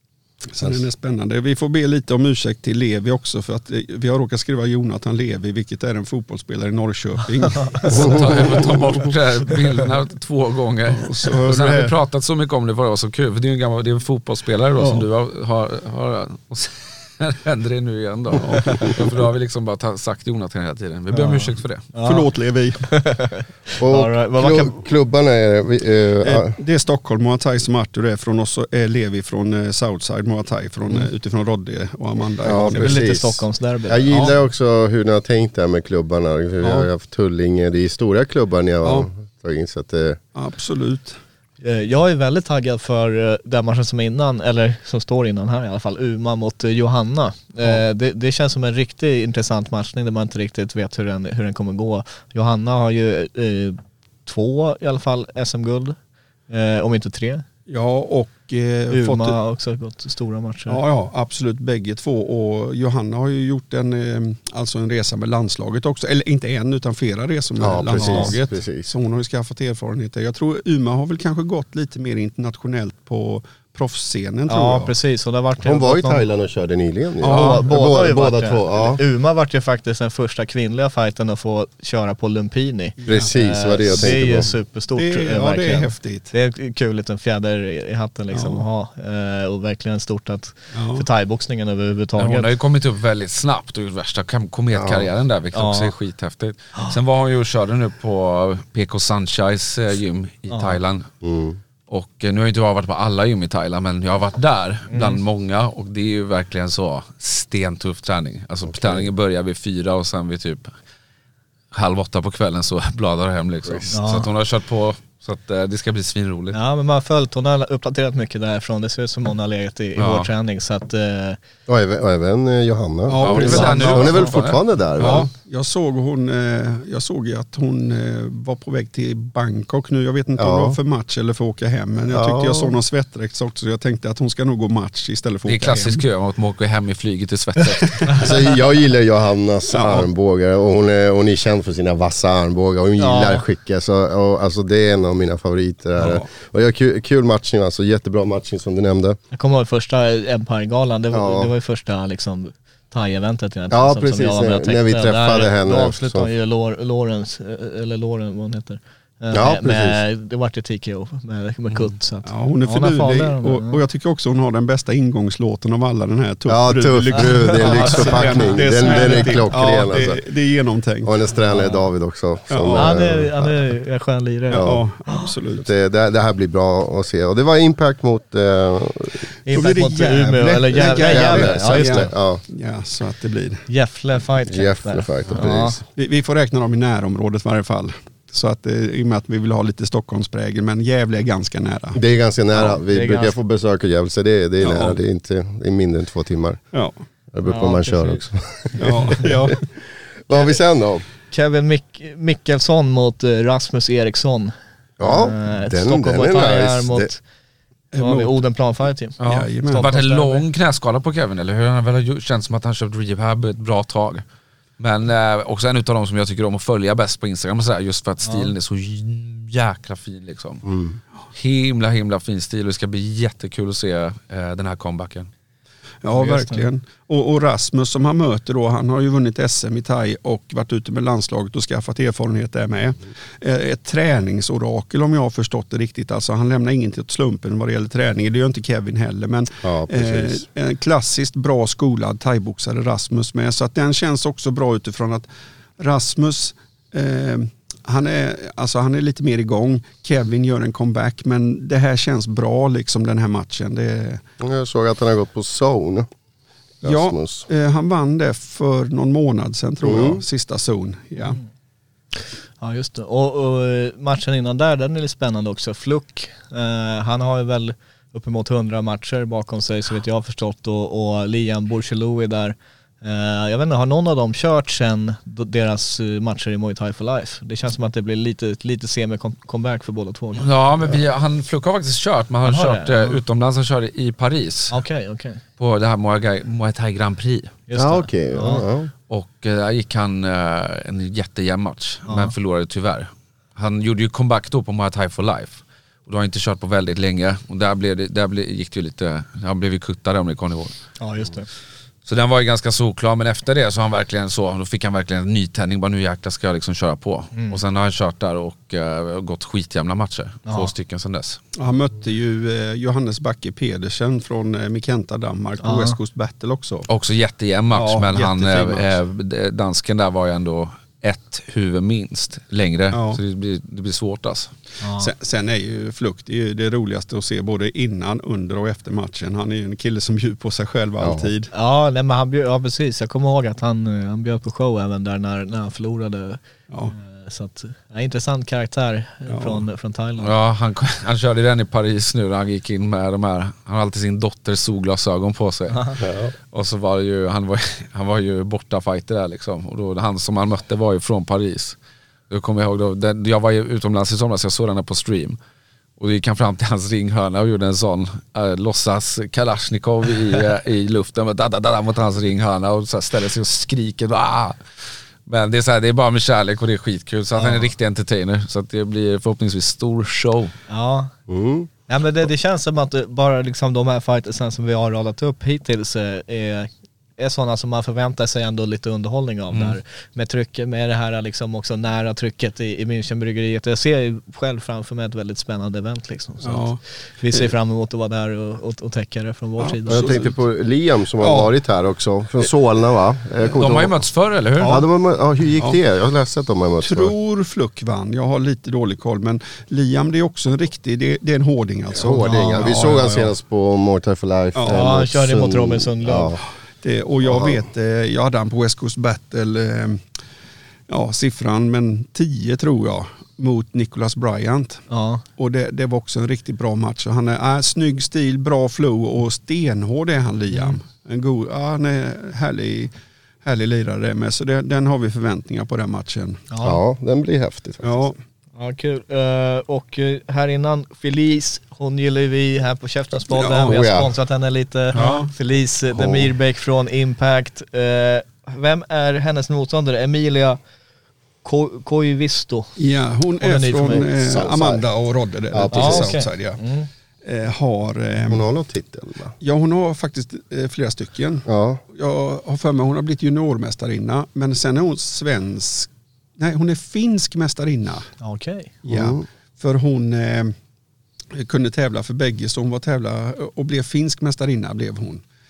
Så den är spännande. Vi får be lite om ursäkt till Levi också för att eh, vi har råkat skriva Jonathan Levi vilket är en fotbollsspelare i Norrköping. Ta, jag får ta bort bilderna två gånger. Och Och så sen har vi pratat så mycket om det för det var så kul. För det är en, gammal, det är en fotbollsspelare då som du har, har, har och händer det nu igen då. för då har vi liksom bara sagt Jonathan hela tiden. Vi ber om ursäkt för det. Förlåt Levi. Och right, klubb, kan- klubbarna är... vi- eh, Eh, Det är Stockholm, Muay Thai som Arthur är från oss och är Levi från eh, Southside Muay Thai från, eh, utifrån Rodde och Amanda. Ja, Det är väl lite. Stockholmsderby. Jag gillar Ja. också hur ni har tänkt där med klubbarna. Vi har Ja. haft Tullinge, det är stora klubbar ni har Ja. tagit in. Så att, eh, Absolut. Eh, Jag är väldigt taggad för eh, den matchen som är innan, eller som står innan här i alla fall, Uma mot eh, Johanna. Eh, Det, det känns som en riktigt intressant matchning där man inte riktigt vet hur den, hur den kommer gå. Johanna har ju eh, två i alla fall SM-guld, eh, om inte tre. Ja och eh, Uma har också gått stora matcher. Ja, ja, absolut bägge två. Och Johanna har ju gjort en, eh, alltså en resa med landslaget också. Eller inte en utan flera resor med Ja, precis, landslaget. precis. Så hon har ju skaffat erfarenheter. Jag tror Uma har väl kanske gått lite mer internationellt på proffsscenen tror Ja jag. precis, och det har varit hon var i någon- Thailand och körde nyligen. ju. Ja, båda, båda det. två. Ja. Uma vart ju faktiskt den första kvinnliga fighten att få köra på Lumpini. Precis, det var det jag Eh, det är tänkte ju på. superstort Det, eh, ja, det är verkligen. häftigt. Det är kul liten fjäder i hatten liksom att ha. Eh, och verkligen stort att, Ja. för thaiboxningen Men överhuvudtaget. hon har ju kommit upp väldigt snabbt och gjort värsta kometkarriären där vilket Ja. också är skithäftigt. Sen var hon ju och körde nu på PK Sunshines eh, gym i Thailand. Mm. Och eh, nu har ju inte jag varit på alla gym i Thailand men jag har varit där bland Mm. många och det är ju verkligen så stentuff träning. Alltså träningen börjar vid fyra och sen vid typ halv åtta på kvällen så bladar du hem liksom. Så att hon har kört på så att eh, det ska bli svinroligt. Ja men man har följt, hon har uppdaterat mycket därifrån. Det ser ut som hon har legat i, i Ja. vår träning så att eh, Och även, och även eh, Johanna. Ja, hon är väl precis. där nu Hon är väl fortfarande? där? Ja, va? Jag såg, hon, eh, jag såg ju att hon var på väg till Bangkok nu. Jag vet inte om Ja. det var för match eller för att åka hem. Men jag tyckte Ja. jag såg någon svettdräkt också. Så jag tänkte att hon ska nog gå match istället för Det är att åka klassisk hem. kö att man åker hem i flyget i svettdräkt. Alltså, jag gillar Johannas Ja. armbågar och hon är, hon är känd för sina vassa armbågar. Hon gillar att skicka, så, och, alltså, det är en av mina favoriter. Ja. Och jag, kul, kul matchning, alltså, jättebra matchning som du nämnde. Jag kommer ihåg första Empire-galan, det var, Ja. det var ju första liksom thai-eventet egentligen. Ja, som, precis, som jag var med och när vi täckte. träffade Där, henne Då avslutade ju Lor- Lawrence, eller Lauren vad hon heter. Eh, Ja, med, det vart ju TKO med, med kutt. Så att, Ja, hon är är finurlig är. och, och jag tycker också hon har den bästa ingångslåten av alla den här Tuff Ja, tuff brud, det är lyxförpackning. alltså, det Den- som den är klockren, Ja, alltså. det, det är genomtänkt. Och hennes tränare David också. Som, Ja, han är, han är en skön lirare. Ja, absolut. det, det, det här blir bra att se. Och det var impact mot... Eh, Impact mot. Umeå, eller Gävle. Ja just det. Ja, Ja, så att det blir. Gävle Fight. Fighter, Ja. precis. Vi, vi får räkna dem i närområdet i varje fall. Så att eh, i och med att vi vill ha lite Stockholmsprägel, men Gävle är ganska nära. Det är ganska nära. Ja, vi det brukar ganska- få besök av Gävle, så det, det är Ja. nära. Det är, inte, det är mindre än två timmar. Ja, Det beror på Ja, man kör precis. också. ja, ja. Vad har vi sen då? Kevin Mick- Mikkelsson mot eh, Rasmus Eriksson. Ja, Eh, den, Stockholm den är nice. mot, Det, vad har vi, Odenplan Fight Team. Ja. Jajamän. Det har varit en Stockholms lång knäskada på Kevin, eller hur? Han har väl gjort- känts som att han kört rehab ett bra tag. Men eh, också en utav de som jag tycker om att följa bäst på Instagram och sådär, just för att stilen är så jäkla fin liksom. Mm. Himla himla fin stil och det ska bli jättekul att se eh, den här comebacken. Ja, verkligen. Och, och Rasmus som han möter då, han har ju vunnit SM i thai och varit ute med landslaget och skaffat erfarenhet där med. Eh, Ett träningsorakel om jag har förstått det riktigt. Alltså han lämnar ingenting åt slumpen vad det gäller träning. Det gör inte Kevin heller. Men Ja, eh, en klassiskt bra skolad thaiboxare Rasmus med. Så att den känns också bra utifrån att Rasmus eh, han är, alltså han är lite mer igång. Kevin gör en comeback men det här känns bra liksom den här matchen. Det jag såg att han har gått på zone. Rasmus. Ja, eh, han vann det för någon månad sedan tror Mm. jag, sista zon. Ja. Ja just det. Och, och eh, matchen innan där, den är lite spännande också. Fluck, eh, han har ju väl uppemot 100 matcher bakom sig så vet jag har förstått och, och Liam Bourchelou är där. Eh, jag vet inte, har någon av dem kört sen deras eh, matcher i Muay Thai for Life? Det känns som att det blir lite, lite semi-comeback för båda två. Ja men vi, han, Fluck har faktiskt kört, men han har Han har kört det, eh, utomlands, han körde i Paris Okej, okej. på det här Muay Thai- Muay Thai Grand Prix. Just Ja, det. okej. Ja. Ja. Och där gick han en jättejämn match, Ja. men förlorade tyvärr. Han gjorde ju comeback då på Muay Thai for Life. Och då har han inte kört på väldigt länge. Och där, blev det, där blev, gick det ju lite, han blev ju kuttad om ni kommer ihåg. Ja just det. Så den var ju ganska solklar, men efter det så han verkligen så, då fick han verkligen en nytändning, bara nu jäklar ska jag liksom köra på. Mm. Och sen har han kört där och eh, gått skitjämna matcher, Ja. två stycken sen dess. Han mötte ju eh, Johannes Backe Pedersen från eh, Mikenta Danmark på Ja. West Coast Battle också. Också jättejämn match, Ja, men han, match. dansken där var ju ändå ett huvud minst längre. Ja. Så det blir, det blir svårt alltså. Ja. Sen, sen är ju Flukt det, är ju det roligaste att se både innan, under och efter matchen. Han är ju en kille som bjuder på sig själv alltid. Ja, nej, men han bjöd, ja precis. Jag kommer ihåg att han, eh, han bjöd på show även där när, när han förlorade. Ja. Eh, Så att, ja, intressant karaktär eh, Ja. från, från Thailand. Ja, han, han körde den i Paris nu när han gick in med de här, han har alltid sin dotters solglasögon på sig. Och så var det ju, han var, han var ju borta fighter där liksom. Och då, han som han mötte var ju från Paris. Då kommer jag ihåg, då, den, jag var ju utomlands i somras, jag såg den här på stream. Och då gick han fram till hans ringhörna och gjorde en sån äh, låtsas Kalashnikov i, i luften med da, da, da, mot hans ringhörna och så här ställer sig och skriker. Ah! Men det är, så här, det är bara med kärlek och det är skitkul. Så att han är en riktig entertainer. Så att det blir förhoppningsvis stor show. Ja. Mm. Ja men det, det känns som att bara liksom de här fightersen som vi har radat upp hittills eh, är, är sådana som man förväntar sig ändå lite underhållning av Mm. där. Med trycket, med det här liksom också nära trycket i, i Münchenbryggeriet. Jag ser ju själv framför mig ett väldigt spännande event liksom. Så Ja. vi ser fram emot att vara där och, och, och täcka det från vår Ja. sida. Jag tänkte på Liam som har Ja. varit här också, från Solna va? De har ju mötts förr eller hur? Ja, de har, ja, hur gick Ja. det? Jag har läst att de har mötts förr. Tror Fluck vann, jag har lite dålig koll men Liam det är också en riktig, det, det är en hårding alltså. Hårding, ja. Vi Ja, såg ja, han ja. senast på More Time for Life. Ja, eh, han körde mot Sund- Robin Sundlöv. Ja. Det, och jag Ja. vet, eh, jag hade han på West Coast Battle, eh, ja siffran men 10 tror jag, mot Nicholas Bryant. Ja. Och det, det var också en riktigt bra match. Han är äh, snygg stil, bra flow och stenhård är han Liam. En god, ja, han är härlig, härlig lirare med. Så det, den har vi förväntningar på den matchen. Ja, den blir häftig. faktiskt. Ja, Ja, kul. Eh, och här innan, Felice, hon gillar ju vi här på Käftenspodden. Ja, vi har oh ja. sponsrat henne lite. Ja. Felice eh, Demirbäck från Impact. Eh, vem är hennes motståndare? Emilia Ko- Koivisto. ja hon är är för från eh. Amanda och Rodde där Ja, ute i precis. Southside. Ja. Mm. Eh, har, eh, Hon har någon titel va? ja, hon har faktiskt eh, flera stycken. Ja, Jag har för mig hon har blivit juniormästarinna men sen är hon svensk, nej hon är finsk mästarinna. Okej. Ja, Mm. för hon eh, kunde tävla för bägge så hon var tävla och blev finsk mästarinna blev hon.